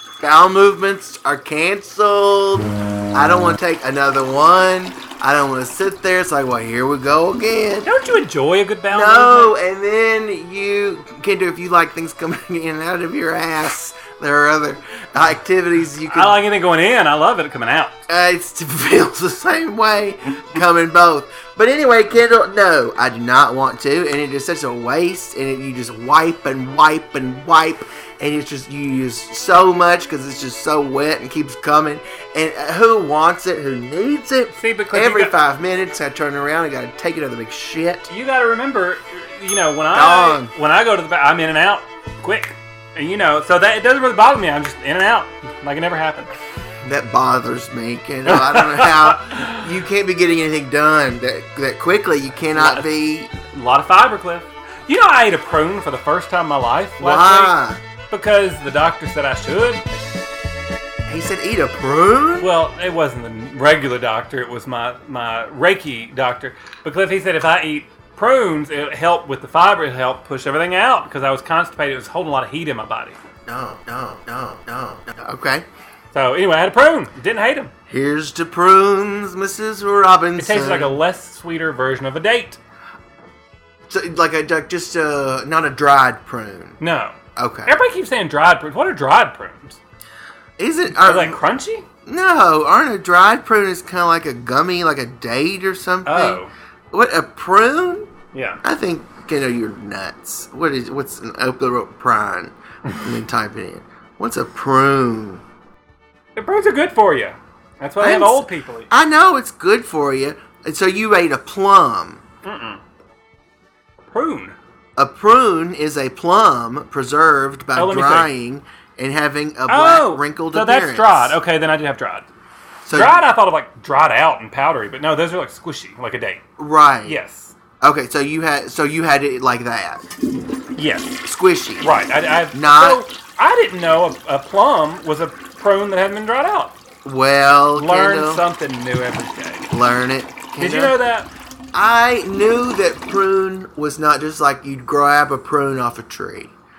Bowel movements are canceled. I don't want to take another one. I don't want to sit there. It's like, well, here we go again. don't you enjoy a good bowel No, movement? and then you can do if you like things coming in and out of your ass. There are other activities you can. I like anything going in. I love it coming out. Uh, it's- it feels the same way coming both. But anyway, Kendall, no, I do not want to, and it is such a waste. And it, you just wipe and wipe and wipe, and it's just you use so much because it's just so wet and keeps coming. And uh, who wants it? Who needs it? See, because you every got- five minutes, I turn around and gotta take another big shit. you got to remember, you know, when I Gone. when I go to the ba- I'm in and out quick, and you know, so that it doesn't really bother me. I'm just in and out, like it never happened. That bothers me, Kendall. I don't know how you can't be getting anything done that that quickly. You cannot be. A lot of fiber, Cliff. You know, I ate a prune for the first time in my life last Why? week because the doctor said I should. He said, "Eat a prune." Well, it wasn't the regular doctor; it was my my Reiki doctor. But Cliff, he said if I eat prunes, it'll help with the fiber, it'll help push everything out because I was constipated. It was holding a lot of heat in my body. No, no, no, no, no. Okay. So anyway, I had a prune. Didn't hate him. Here's to prunes, Mrs. Robinson. It tasted like a less sweeter version of a date. So, like a like just a not a dried prune. No. Okay. Everybody keeps saying dried prunes. What are dried prunes? Is it? Are Are, they like crunchy? no, aren't a dried prune is kind of like a gummy, like a date or something? Oh. What a prune? Yeah. I think Kendall, you're nuts. What is what's an open rope prune? and then type it in. What's a prune? The prunes are good for you. That's why they have I'm s- old people eat. I know it's good for you. And so you ate a plum. Prune. A prune is a plum preserved by Oh, let me see. drying and having a black Oh, wrinkled so appearance. that's dried. Okay, then I did have dried. So, Dried, I thought of like dried out and powdery, but no, those are like squishy, like a date. Right. Yes, Okay. So you had so you had it like that, yes, squishy. right. I, I Not- So I didn't know a, a plum was a prune that hadn't been dried out. Well, Learn Kendall, something new every day. Learn it. Did Kendall. you know that? I knew that prune was not just like you'd grab a prune off a tree.